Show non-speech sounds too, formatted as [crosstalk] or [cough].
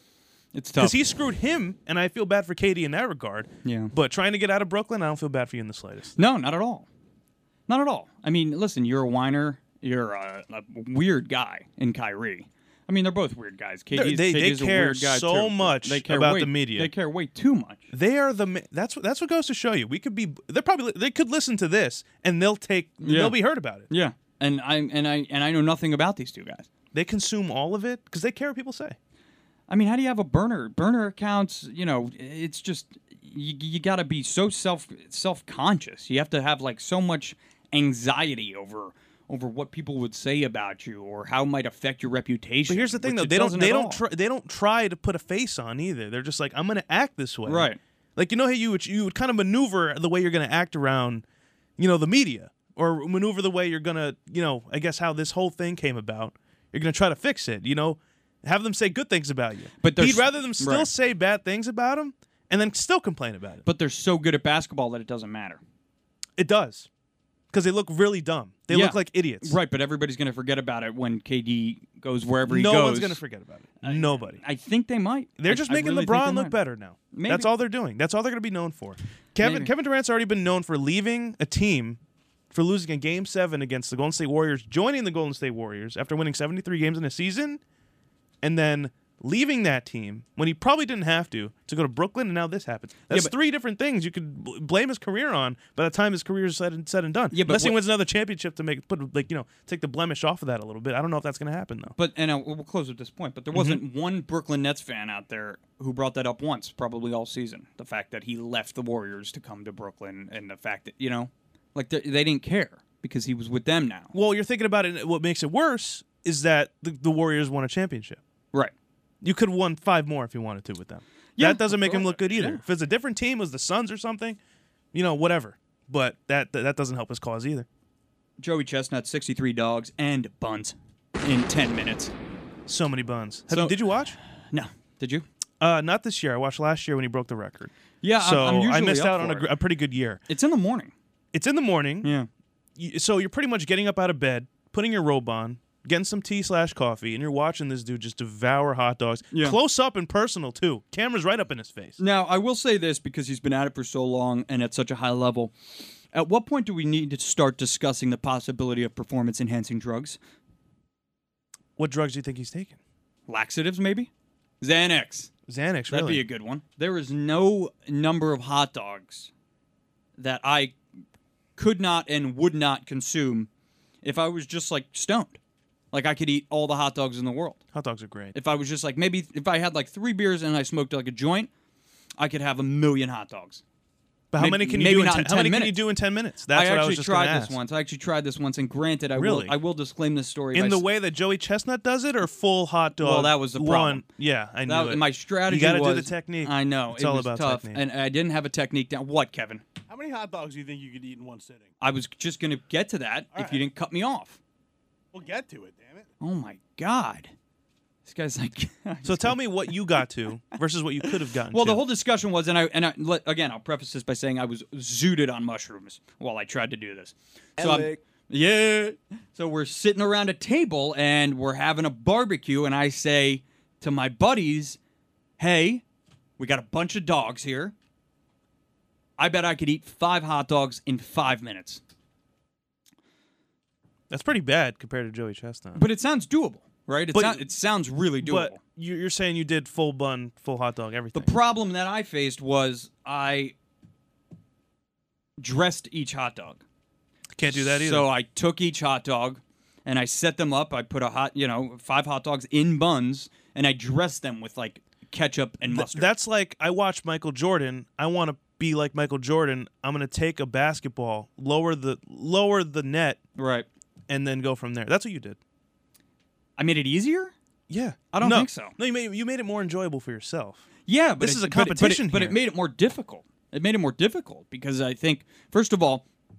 It's tough. because he screwed him, and I feel bad for Katie in that regard. Yeah. But trying to get out of Brooklyn, I don't feel bad for you in the slightest. No, not at all. Not at all. I mean, listen, you're a whiner. You're a, a weird guy in Kyrie. I mean, they're both weird guys. KD's, they- they KD's a care weird guy so too. much They care about way- the media. They care way too much. they are the ma- that's what that's what goes to show you we could be they're probably they could listen to this and they'll take Yeah. they'll be heard about it Yeah. And I and I and I know nothing about these two guys. they consume all of it because they care what people say I mean, how do you have a burner? Burner accounts, you know, it's just you, you got to be so self self conscious. You have to have like so much anxiety over over what people would say about you or how it might affect your reputation. but here's the thing which though it they don't doesn't they at don't all. try, they don't try to put a face on either they're just like i'm gonna act this way Right. like you know how you would you would kind of maneuver the way you're gonna act around you know the media or maneuver the way you're gonna you know i guess how this whole thing came about you're gonna try to fix it you know have them say good things about you But there's- he'd rather them still right. say bad things about him and then still complain about it But they're so good at basketball that it doesn't matter. It does. Because they look really dumb. They Yeah. look like idiots. Right, but everybody's going to forget about it when KD goes wherever he No goes. one's going to forget about it. Nobody. I think they might. They're I- just I making really think LeBron they look might. better now. Maybe. That's all they're doing. That's all they're going to be known for. Kevin Maybe. Kevin Durant's already been known for leaving a team for losing a game 7 against the Golden State Warriors, joining the Golden State Warriors after winning 73 games in a season and then leaving that team when he probably didn't have to to go to Brooklyn, and now this happens. That's but- three different things you could bl- blame his career on by the time his career is said and, said and done. Yeah, but Unless he what- wins another championship to make put like you know take the blemish off of that a little bit. I don't know if that's going to happen though. But and uh, we'll close with this point. But there wasn't one Brooklyn Nets fan out there who brought that up once, probably all season. The fact that he left the Warriors to come to Brooklyn, and the fact that you know, like they, they didn't care because he was with them now. Well, you're thinking about it. and What makes it worse is that the, the Warriors won a championship. Right. You could have won five more if you wanted to with them. Yeah, that doesn't make him sure. look good either. Yeah. If it's a different team, it was the Suns or something, you know, whatever. But that that, that doesn't help his cause either. Joey Chestnut, sixty-three dogs and buns in ten minutes. So many buns. Have So- you, did you watch? No, did you? Uh, not this year. I watched last year when he broke the record. Yeah, I'm- so I'm usually I missed up out on for a, it. gr- a pretty good year. It's in the morning. It's in the morning, Yeah. you- so you're pretty much getting up out of bed, putting your robe on, getting some tea slash coffee, and you're watching this dude just devour hot dogs, Yeah. close up and personal too. Cameras right up in his face. Now, I will say this because he's been at it for so long and at such a high level. At what point do we need to start discussing the possibility of performance enhancing drugs? What drugs do you think he's taking? Laxatives, maybe? Xanax. Xanax, That'd really? be a good one. There is no number of hot dogs that I could not and would not consume if I was just like stoned. Like I could eat all the hot dogs in the world. hot dogs are great. If I was just like maybe if I had like three beers and I smoked like a joint, I could have a million hot dogs. But how Maybe- many can you maybe do? In not ten, in how 10 many can you minutes. do in ten minutes? That's I what actually I was just tried gonna this ask. once. I actually tried this once, and granted, I Really? will I will disclaim this story. if I In the s- way that Joey Chestnut does it, or full hot dog. Well, that was the problem. One, yeah, I knew that, it. my strategy You gotta was do the technique. I know it's it all was about tough, technique. and I didn't have a technique down. What, Kevin? How many hot dogs do you think you could eat in one sitting? I was just gonna get to that if right. you didn't cut me off. We'll get to it, damn it. Oh my god, this guy's like. [laughs] so tell me what you got to [laughs] versus what you could have gotten. well, to. the whole discussion was, and I and I let, again, I'll preface this by saying I was zooted on mushrooms while I tried to do this. So I'm- Alec. yeah. So we're sitting around a table and we're having a barbecue, and I say to my buddies, "Hey, we got a bunch of dogs here. I bet I could eat five hot dogs in five minutes." that's pretty bad compared to Joey Chestnut. But it sounds doable, right? It, But- sound- it sounds really doable. But you- you're saying you did full bun, full hot dog, everything. The problem that I faced was I dressed each hot dog. Can't do that either. So I took each hot dog and I set them up. I put a hot, you know, five hot dogs in buns and I dressed them with like ketchup and Th- mustard. that's like I watch Michael Jordan. I want to be like Michael Jordan. I'm gonna take a basketball, lower the lower the net, right. and then go from there. That's what you did. I made it easier? Yeah, I don't No. think so. No, you made you made it more enjoyable for yourself. Yeah, but This it- is but a it- competition But it, but it here. made it more difficult. It made it more difficult because I think first of all,